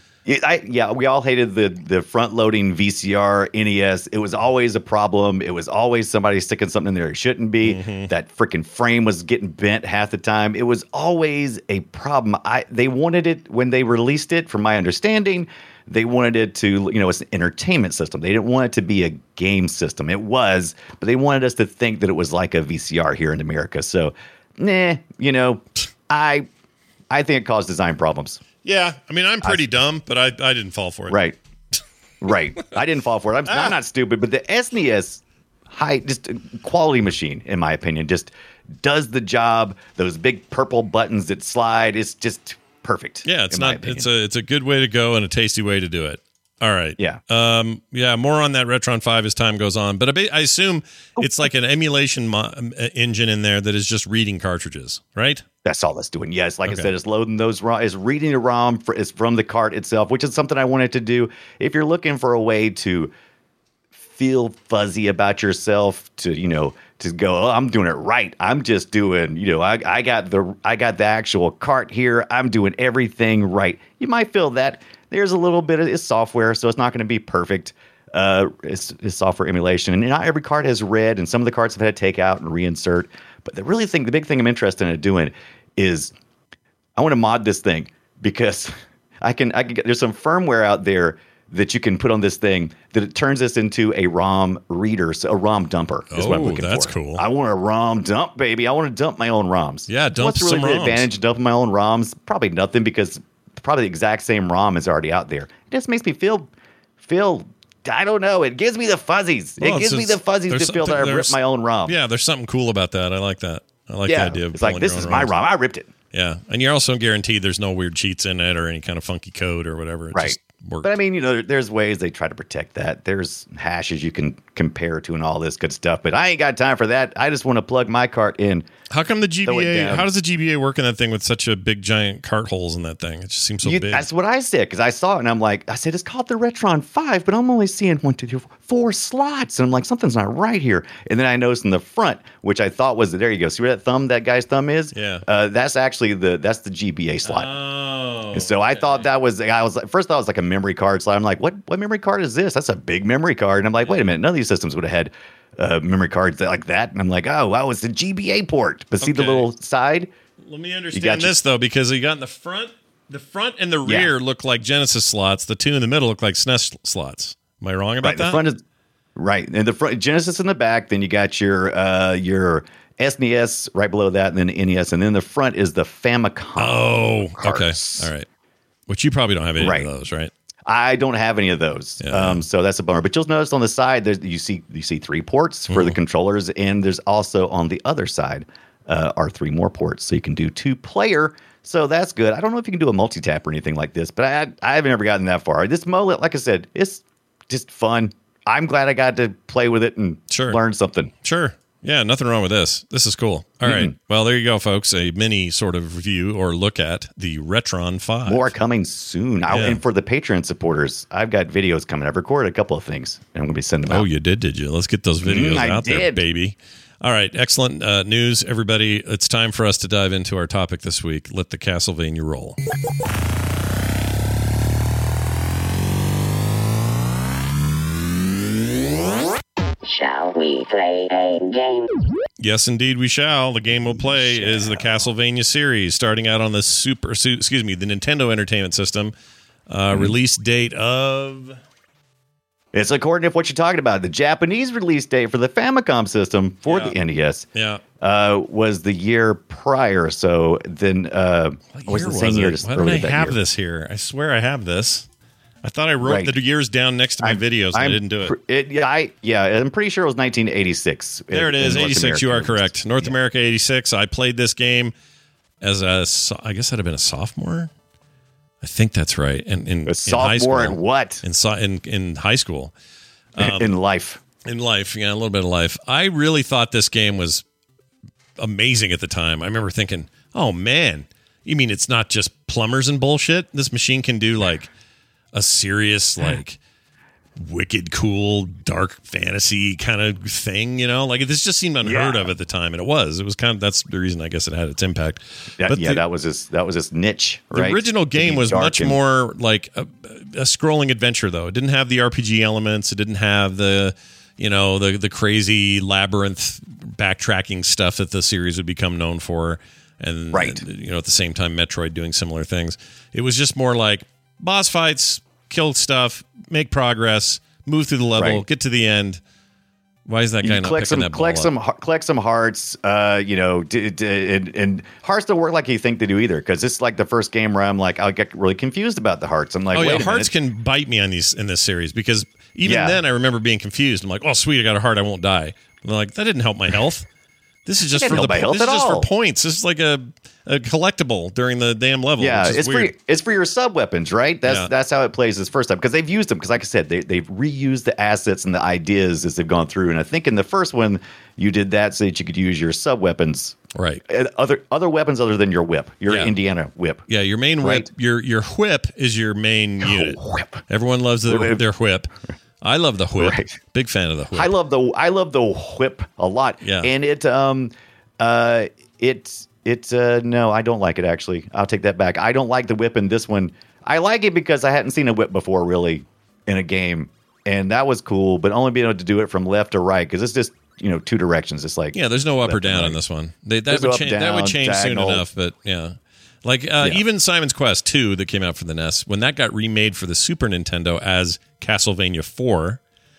Yeah, I, yeah, we all hated the the front loading VCR NES. It was always a problem. It was always somebody sticking something in there it shouldn't be. Mm-hmm. That freaking frame was getting bent half the time. It was always a problem. I they wanted it when they released it. From my understanding, they wanted it to you know it's an entertainment system. They didn't want it to be a game system. It was, but they wanted us to think that it was like a VCR here in America. So, nah, you know, I I think it caused design problems. Yeah. I mean, I'm pretty dumb, but I, I didn't fall for it. Right. Right. I didn't fall for it. I'm, I'm ah. not stupid, but the SNES high just quality machine in my opinion just does the job. Those big purple buttons that slide it's just perfect. Yeah. It's not, it's a, it's a good way to go and a tasty way to do it. All right. Yeah. Um, yeah. More on that Retron 5 as time goes on. But I, assume it's like an emulation mo- um, engine in there that is just reading cartridges, right? That's all it's doing. Yes, like Okay. I said, it's loading those ROM, it's reading the ROM for, it's from the cart itself, which is something I wanted to do. If you're looking for a way to feel fuzzy about yourself, to you know, to go, oh, I'm doing it right. I'm just doing, you know, I, I got the I got the actual cart here. I'm doing everything right. You might feel that there's a little bit of it's software, so it's not going to be perfect. Uh, it's, it's software emulation, and not every card has read, and some of the cards have had to take out and reinsert. But the really thing, the big thing I'm interested in doing is I want to mod this thing because I can I can get there's some firmware out there that you can put on this thing that it turns this into a ROM reader, so a ROM dumper. Is what I'm Oh, looking that's for. cool. I want a ROM dump, baby. I want to dump my own ROMs. Yeah, dump What's really some the ROMs. advantage of dumping my own ROMs? Probably nothing because probably the exact same ROM is already out there. It just makes me feel feel. I don't know. It gives me the fuzzies. Well, it gives me the fuzzies to feel that I ripped my own ROM. Yeah. There's something cool about that. I like that. I like yeah. the idea of it's like this is my ROMs. ROM. I ripped it. Yeah, and you're also guaranteed there's no weird cheats in it or any kind of funky code or whatever. It Right. just works. But I mean, you know, there's ways they try to protect that. There's hashes you can compare to and all this good stuff. But I ain't got time for that. I just want to plug my cart in. how come the GBA? How does the GBA work in that thing with such a big giant cart holes in that thing? It just seems so You- big. that's what I said because I saw it and I'm like, I said it's called the Retron Five, but I'm only seeing one, two, three, four, four slots, and I'm like, something's not right here. And then I noticed in the front, which I thought was there you go. See where that thumb, that guy's thumb is? Yeah. Uh, that's actually the that's the GBA slot. Oh, And so I thought that was I was like first thought it was like a memory card slot. I'm like, what what memory card is this? That's a big memory card. And I'm like, wait a minute, none of these systems would have had uh, memory cards that, like that. And I'm like, oh wow, it's the GBA port. But see the little side? Let me understand this though, because you got in the front, the front and the Yeah. rear look like Genesis slots. The two in the middle look like SNES slots. Am I wrong about Right. that? The front is right. And the front Genesis in the back, then you got your uh your SNES right below that, and then NES, and then the front is the Famicom. oh, okay, all right. Which you probably don't have any Right. of those, right? I don't have any of those, Yeah. um, so that's a bummer. But you'll notice on the side, there's you see you see three ports for the Mm-hmm. controllers, and there's also on the other side uh, are three more ports, so you can do two player. So that's good. I don't know if you can do a multi tap or anything like this, but I I haven't ever gotten that far. This mullet, like I said, it's just fun. I'm glad I got to play with it and Sure. learn something. Sure. Yeah, nothing wrong with this. This is cool. All right. Well, there you go, folks. A mini sort of review or look at the Retron 5. More coming soon. I- Yeah. and for the Patreon supporters, I've got videos coming. I've recorded a couple of things, and I'm going to be sending them out. Oh, out. you did, did you? Let's get those videos Mm, out there, baby. All right. Excellent uh, news, everybody. It's time for us to dive into our topic this week. Let the Castlevania roll. Shall we play a game? Yes, indeed, we shall. The game we'll play is the Castlevania series, starting out on the Super, excuse me, the Nintendo Entertainment System. Uh, Mm-hmm. Release date of It's according to what you're talking about. The Japanese release date for the Famicom system for Yeah. the NES yeah. uh, was the year prior. So then, uh, What was year the same it? year? Why don't I have year. this here? I swear I have this. I thought I wrote Right. the years down next to my I'm- videos. And I didn't do it. pr- yeah, I yeah, I'm pretty sure it was 1986. There it is, in 86. You are correct. North America 86. I played this game as a I guess I'd have been a sophomore. I think that's right. In, in, in high sophomore school. in what In, in, in high school. Um, in life? in life, yeah, a little bit of life. I really thought this game was amazing at the time. I remember thinking, "Oh man, you mean it's not just plumbers and bullshit? This machine can do like a serious like wicked cool dark fantasy kind of thing, you know? Like this just seemed unheard Yeah. of at the time and it was. It was kind of that's the reason I guess it had its impact. Yeah, but yeah, the, that was his that was his niche. the right? original game was much and- more like a, a scrolling adventure, though. It didn't have the RPG elements. It didn't have the, you know, the the crazy labyrinth backtracking stuff that the series would become known for. And Right. and, you know, at the same time, Metroid doing similar things. It was just more like boss fights, kill stuff, make progress, move through the level, Right. get to the end. Why is that guy You not collect picking some, that collect up? some, har- collect some hearts. Uh, you know, d- d- and, and hearts don't work like you think they do either. Because it's like the first game where I'm like, I get really confused about the hearts. I'm like, oh wait yeah, hearts minute. can bite me on these in this series because even Yeah. then I remember being confused. I'm like, oh sweet, I got a heart, I won't die. And they're like, that didn't help my health. This is just for the help my health this is just all. for points. This is like a, a collectible during the damn level. Yeah, which is it's for weird. your, it's for your sub weapons, right? That's Yeah. that's how it plays this first time because they've used them. Because like I said, they they've reused the assets and the ideas as they've gone through. And I think in the first one, you did that so that you could use your sub weapons, right. uh, other other weapons other than your whip, your Yeah. Indiana whip. Yeah, your main whip, your your whip is your main unit. whip. Everyone loves their whip. I love the whip. Right. Big fan of the whip. I love the I love the whip a lot. Yeah. and it um uh it it uh no I don't like it actually. I'll take that back. I don't like the whip in this one. I like it because I hadn't seen a whip before really in a game, and that was cool. But only being able to do it from left to right because it's just you know two directions. It's like Yeah, there's no up or down on this one. They, that There's no would up, change. that would down, change soon enough, but yeah, like uh, Yeah. even Simon's Quest two that came out for the NES when that got remade for the Super Nintendo as Castlevania four,